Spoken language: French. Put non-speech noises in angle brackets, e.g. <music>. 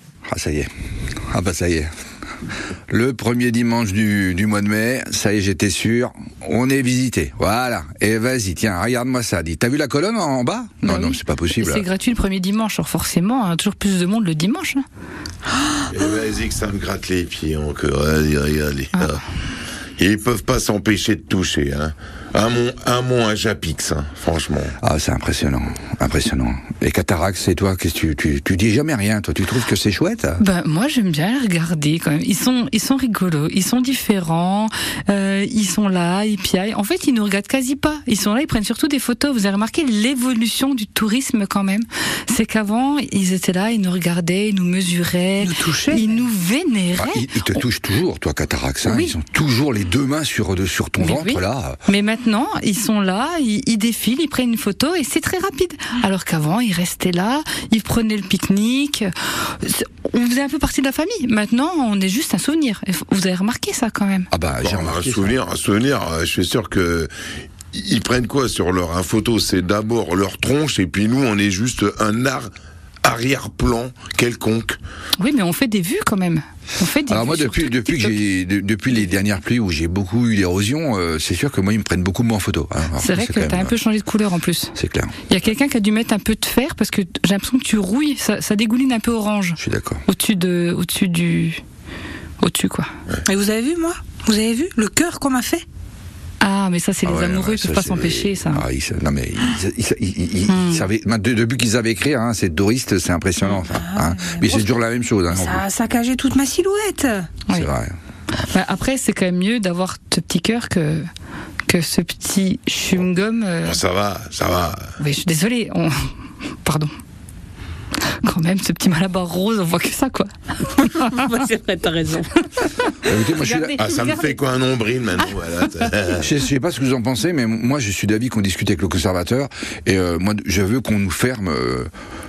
Ah ça y est. Ah bah ça y est. Le premier dimanche du, du mois de mai, ça y est, j'étais sûr, on est visité. Voilà. Et vas-y, tiens, regarde-moi ça. Dis, t'as vu la colonne en, en bas Non, Bah non, oui. c'est pas possible. C'est gratuit le premier dimanche, alors forcément, hein, toujours plus de monde le dimanche. hein. Et Eh ben, vas-y que ça me gratte les pieds encore. Allez, regardez. Ah. Ils peuvent pas s'empêcher de toucher. Hein. Un mont, un mont à Japix, hein, franchement. Ah, c'est impressionnant, impressionnant. Les cataractes, c'est toi, qu'est-ce que tu, tu, tu dis jamais rien, toi, tu trouves que c'est chouette hein Ben, moi, j'aime bien les regarder quand même. Ils sont, ils sont rigolos, ils sont différents, euh, ils sont là, ils piaillent. En fait, ils nous regardent quasi pas. Ils sont là, ils prennent surtout des photos. Vous avez remarqué l'évolution du tourisme quand même. C'est qu'avant, ils étaient là, ils nous regardaient, ils nous mesuraient, touchaient ils nous vénéraient. Ah, ils, ils te touchent toujours, toi, cataractes. hein. Oui. Ils ont toujours les deux mains sur, de- sur ton Mais ventre, oui. là. Mais maintenant, ils sont là, ils, ils défilent, ils prennent une photo et c'est très rapide. Alors qu'avant, ils restaient là, ils prenaient le pique-nique. C'est- On faisait un peu partie de la famille. Maintenant, on est juste un souvenir. Et f- Vous avez remarqué ça quand même Ah bah, j'ai Bon, un remarqué. ça. souvenir, un souvenir, euh, je suis sûr que. Ils prennent quoi sur leur un photo C'est d'abord leur tronche et puis nous on est juste un art arrière-plan quelconque. Oui, mais on fait des vues quand même. On fait des Alors vues moi sur depuis tout le depuis que TikTok. j'ai de- depuis les dernières pluies où j'ai beaucoup eu d'érosion, euh, c'est sûr que moi ils me prennent beaucoup moins en photo. hein. Alors, C'est vrai que quand t'as même, euh, un peu changé de couleur en plus. C'est clair. Il y a quelqu'un qui a dû mettre un peu de fer parce que t- j'ai l'impression que tu rouilles, ça, ça dégouline un peu orange Je suis d'accord. au-dessus de, au-dessus du, au-dessus quoi. Et vous avez vu, moi Vous avez vu le cœur qu'on m'a fait Ah, mais ça c'est Ah les ouais, amoureux, ouais, ils ça, peuvent pas c'est- s'empêcher ça. Hmm. Ah, ils sa- non mais ils, ils- ils- ils- ils savaient- maintenant, de- depuis qu'ils avaient écrit, hein, c'est touriste, c'est impressionnant. ça, Ah, hein. Mais c'est toujours la même chose. hein, en Ça a saccagé toute ma <laughs> silhouette. plus. Oui. C'est vrai. Bah, après, c'est quand même mieux d'avoir ce petit cœur que, que ce petit chewing-gum. euh, Bon, ça va, ça va. Oui, je suis désolée. on- <laughs> Pardon. Quand même, ce petit malabar rose, on voit que ça, quoi. Ah, bah, c'est vrai, t'as raison. Écoutez, moi, je suis Regardez. Ah, ça me Regardez. fait quoi un nombril maintenant voilà, là- je sais pas ce que vous en pensez, mais moi je suis d'avis qu'on discute avec le conservateur et euh, moi je veux qu'on nous ferme euh,